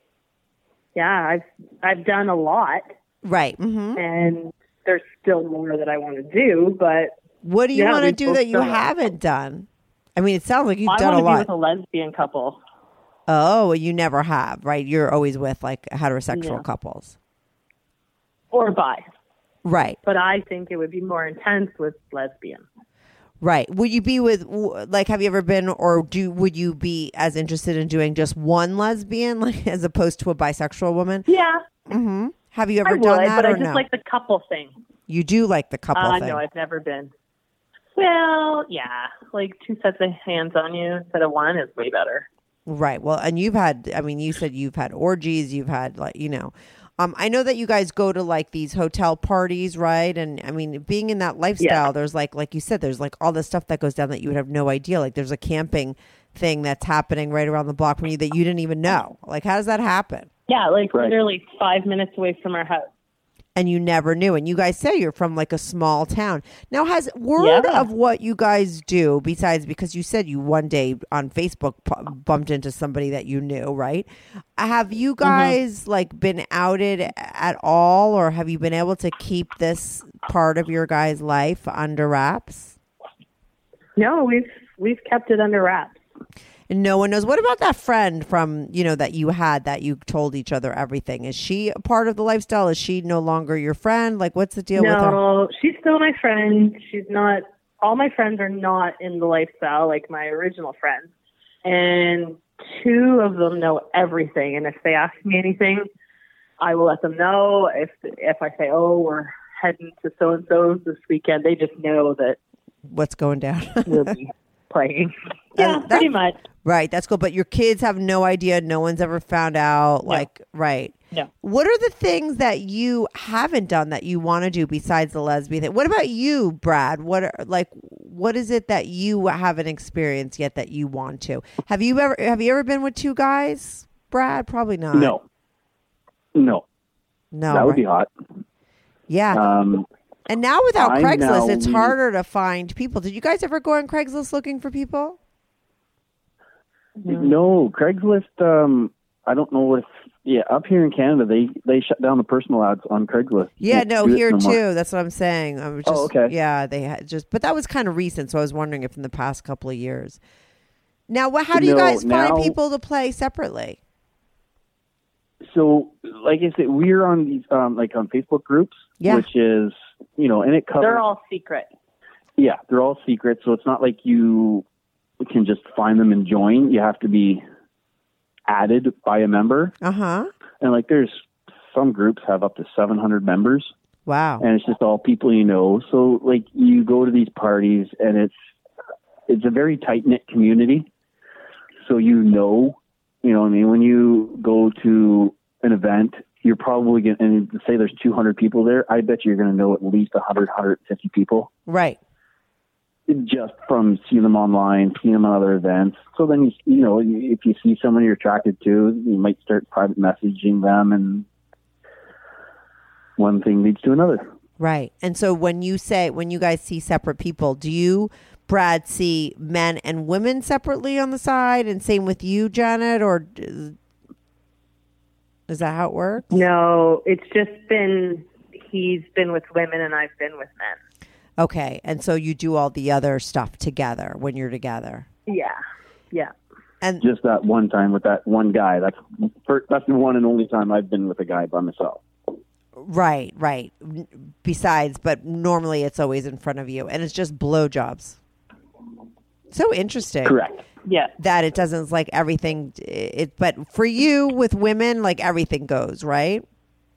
yeah, I've I've done a lot, Right. hmm and there's still more that I want to do. But What do you Yeah, want to do that you haven't done? I mean, it sounds like you've I done want a lot. with a lesbian couple. oh, well, you never have, right? You're always with like heterosexual Yeah. couples, or bi. right? But I think it would be more intense with lesbian. Right. Would you be with like have you ever been or do would you be as interested in doing just one lesbian like as opposed to a bisexual woman? Yeah, Mhm. Have you ever I would, done that but I just no? like the couple thing. you do like the couple Uh, thing. no, I've never been. Well, yeah, like two sets of hands on you instead of one is way better. Right. Well, and you've had I mean, you said you've had orgies, you've had like, you know, um I know that you guys go to like these hotel parties, right? And I mean, being in that lifestyle, there's like like you said there's like all this stuff that goes down that you would have no idea. Like there's a camping thing that's happening right around the block from you that you didn't even know. Like how does that happen? Yeah, like Right. literally five minutes away from our house. And you never knew. And you guys say you're from like a small town. Now, has word Yeah. of what you guys do, besides because you said you one day on Facebook pu- bumped into somebody that you knew, right? Have you Mm-hmm. guys like been outed at all, or have you been able to keep this part of your guys' life under wraps? No, we've we've kept it under wraps. And no one knows. What about that friend from you know that you had that you told each other everything? Is she a part of the lifestyle? Is she no longer your friend? Like, what's the deal with her? no, she's still my friend. She's not. All my friends are not in the lifestyle like my original friends, and two of them know everything. And if they ask me anything, I will let them know. If if I say, "Oh, we're heading to so and so's this weekend," they just know that What's going down? we'll be playing. Yeah, And pretty much. Right, that's cool. But your kids have no idea. No one's ever found out. Like, right. No. What are the things that you haven't done that you want to do besides the lesbian thing? What about you, Brad? What are like what is it that you haven't experienced yet that you want to? Have you ever have you ever been with two guys, Brad? Probably not. No, no, No. that would be hot. Yeah. Um, and now without I'm Craigslist, now- it's harder to find people. Did you guys ever go on Craigslist looking for people? no, Craigslist. Um, I don't know if yeah, up here in Canada they they shut down the personal ads on Craigslist. Yeah, no, here no more. too. That's what I'm saying. I was just, Oh, okay. Yeah, they had just, but that was kind of recent, so I was wondering if in the past couple of years. Now, what? How do you No, guys find people to play separately? So, like I said, we're on these um, like on Facebook groups, Yeah. which is you know, and it covers. They're all secret. yeah, they're all secret, so it's not like you can just find them and join. You have to be added by a member, Uh huh. and like there's some groups have up to 700 members. Wow. and it's just all people you know. So like you go to these parties and it's it's a very tight knit community. So you know, you know what I mean, when you go to an event, you're probably going to and say there's 200 people there, I bet you're going to know at least 100 150 people Right. just from seeing them online, seeing them at other events. So then you you know, if you see someone you're attracted to, you might start private messaging them and one thing leads to another. Right. And so when you say when you guys see separate people, do you, Brad, see men and women separately on the side, and same with you, Janet, or is, is that how it works? No, it's just been he's been with women and I've been with men. Okay. And so you do all the other stuff together when you're together. Yeah, yeah. And just that one time with that one guy. That's that's the one and only time I've been with a guy by myself. right, right. Besides, but normally it's always in front of you, and it's just blowjobs. So interesting. Correct. Yeah. That it doesn't like everything. Eh, it, but for you with women, like everything goes right.